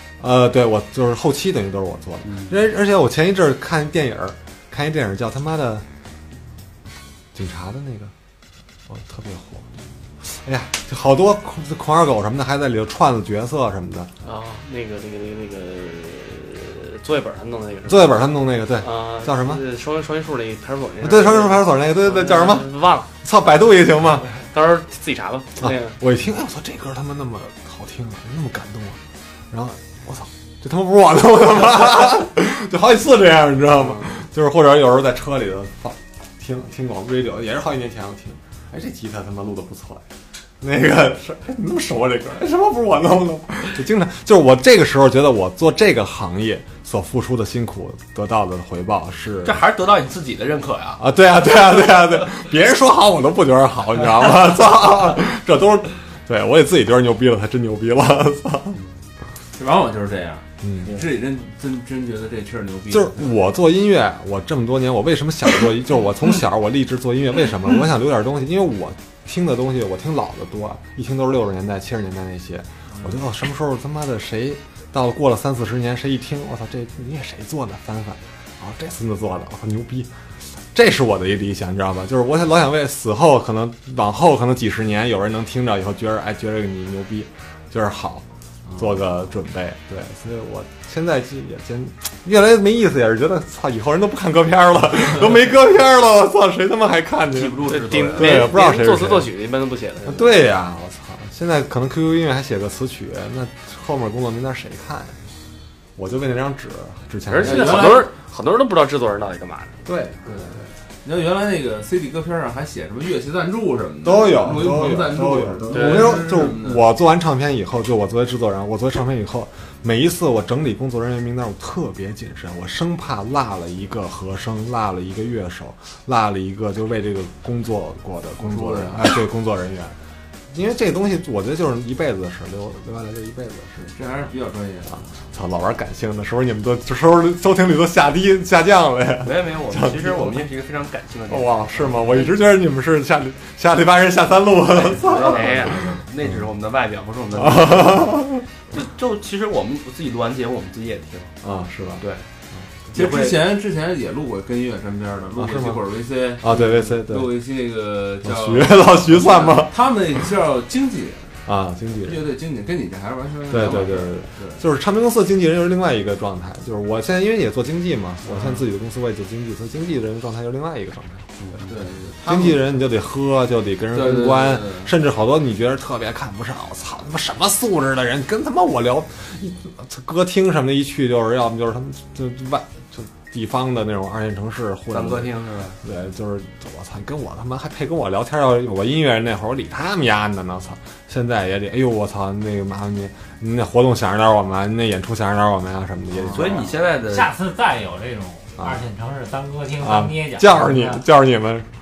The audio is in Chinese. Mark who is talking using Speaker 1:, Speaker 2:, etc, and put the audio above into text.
Speaker 1: 呃，对我就是后期等于都是我做的，而而且我前一阵儿看电影儿，看一电影儿叫他妈的警察的那个，我、特别火。哎呀，就好多狂狂二狗什么的还在里头串了角色什么的，
Speaker 2: 啊，那个那个那个那个作业本上弄的那个是吧
Speaker 1: 作业本上弄那个，对，
Speaker 2: 啊
Speaker 1: 叫什么？
Speaker 2: 呃双双榆树那派出所那事儿
Speaker 1: 对，少数派出所那个，对对对，叫什么？
Speaker 2: 忘了，
Speaker 1: 操，百度也行吗？
Speaker 2: 到时候自己查吧。
Speaker 1: 啊
Speaker 2: 那个
Speaker 1: 我一听，哎，我操，这歌他妈那么好听啊，那么感动啊，然后我操，这他妈不是我的，我他妈， 就好几次这样，你知道吗？就是或者有时候在车里头放听听广播 radio，也是好几年前我听，哎，这吉他他妈录的不错呀。那个是，哎，你那么熟啊？这歌、哎、什么不是我弄的吗？就经常就是我这个时候觉得我做这个行业所付出的辛苦得到的回报是
Speaker 3: 这还是得到你自己的认可呀。
Speaker 1: 啊，对啊，对啊，对啊，对，别人说好我都不觉得好，你知道吗？ 操，这都是对我也自己觉得牛逼了，才真牛逼了，操，
Speaker 4: 往往就是这样，
Speaker 1: 嗯，
Speaker 4: 你自己真真真觉得这确实牛逼，
Speaker 1: 就是我做音乐，我这么多年，我为什么想做音？就是我从小我立志做音乐，为什么？我想留点东西，因为我听的东西，我听老的多，一听都是六十年代、七十年代那些，我就哦，什么时候他妈的谁到了过了三四十年，谁一听，我操，这你也谁做的？翻翻，哦，这孙子做的，我操，牛逼！这是我的一理想，你知道吧？就是我老想为死后可能往后可能几十年有人能听着以后觉得哎觉得你牛逼，觉得好，
Speaker 2: 嗯
Speaker 1: 做个准备。对，所以我现在就也真越来越没意思，也是觉得操，以后人都不看歌片 了，都没歌片了，我操，谁他妈还看去？
Speaker 4: 不住是
Speaker 2: 顶
Speaker 1: 对
Speaker 2: 连
Speaker 1: 不知道谁是
Speaker 2: 连作词
Speaker 1: 谁
Speaker 2: 作曲一般都不写的。
Speaker 1: 啊对呀、我操！现在可能 QQ 音乐还写个词曲，那后面工作名单谁看呀？我就为那张纸，之前
Speaker 2: 而且好多人好多人都不知道制作人到底干嘛的。
Speaker 1: 对
Speaker 4: 你知道原来那个 CD 歌片上还写什么乐器赞助什么的，
Speaker 1: 都有
Speaker 4: 录
Speaker 1: 都
Speaker 4: 音
Speaker 1: 有
Speaker 4: 棚赞助，
Speaker 1: 都有。我
Speaker 2: 对
Speaker 1: 跟你说，
Speaker 4: 是
Speaker 1: 就是
Speaker 4: 嗯
Speaker 1: 我做完唱片以后，就我作为制作人，我作为唱片以后，每一次我整理工作人员名单，我特别谨慎，我生怕落了一个和声，落了一个乐手，落了一个就为这个工作过的工作人员，哎，对，工作人员。因为这东西，我觉得就是一辈子的事，留留下来这一辈子的事。
Speaker 4: 这还是比较专业的。
Speaker 1: 操，老玩感性的，是不是你们都这收视收听率都下低下降了呀？
Speaker 3: 没有没有，我们其实我们也是一个非常感性的电台，
Speaker 1: 哇，是吗？我一直觉得你们是下下里巴人下三路，啊操！
Speaker 2: 哎
Speaker 3: 没有，那只是我们的外表，不是我们的
Speaker 1: 啊
Speaker 3: 内心。就就其实我们自己录完节目，我们自己也听，
Speaker 1: 啊，是吧？
Speaker 3: 对，
Speaker 4: 其实之前之前也录过跟音乐沾边的，录过
Speaker 1: 啊是
Speaker 4: 一
Speaker 1: 吗
Speaker 4: 会儿 VC，
Speaker 1: 啊，对，VC 对
Speaker 4: 录，过一些那个叫
Speaker 1: 老徐， 老徐算吗？？
Speaker 4: 他们叫经纪
Speaker 1: 啊，经纪
Speaker 4: 人，
Speaker 1: 人，
Speaker 4: 乐队经纪人，跟你这还是完全
Speaker 1: 对对对对，就是唱片公司的经纪人又是另外一个状态。就是我现在因为也做经纪嘛，我现在自己的公司我也做经纪，所以经纪人的状态又是另外一个状态。
Speaker 4: 对对对，他
Speaker 1: 经
Speaker 4: 们
Speaker 1: 纪人你就得喝，就得跟人
Speaker 4: 对对
Speaker 1: 公
Speaker 4: 对
Speaker 1: 关
Speaker 4: 对对，
Speaker 1: 甚至好多你觉得特别看不上，我操他妈什么素质的人，跟他妈我聊一歌厅什么的，一去就是要么就是他们就就外就地方的那种二线城市或者
Speaker 3: 咱歌厅是吧？
Speaker 1: 对，就是我操，跟我他妈还配跟我聊天要我音乐人那会儿，我理他们丫的呢，操！现在也得，哎呦我操，那个麻烦您，您那活动想着点我们啊，您那演出想着点我们啊什么的，
Speaker 4: 哦
Speaker 1: 也得
Speaker 3: 所以你现在的
Speaker 5: 下次再有这种
Speaker 1: 啊
Speaker 5: 二线城市当歌厅
Speaker 1: 啊
Speaker 5: 当捏脚，
Speaker 1: 叫着 你叫着你们，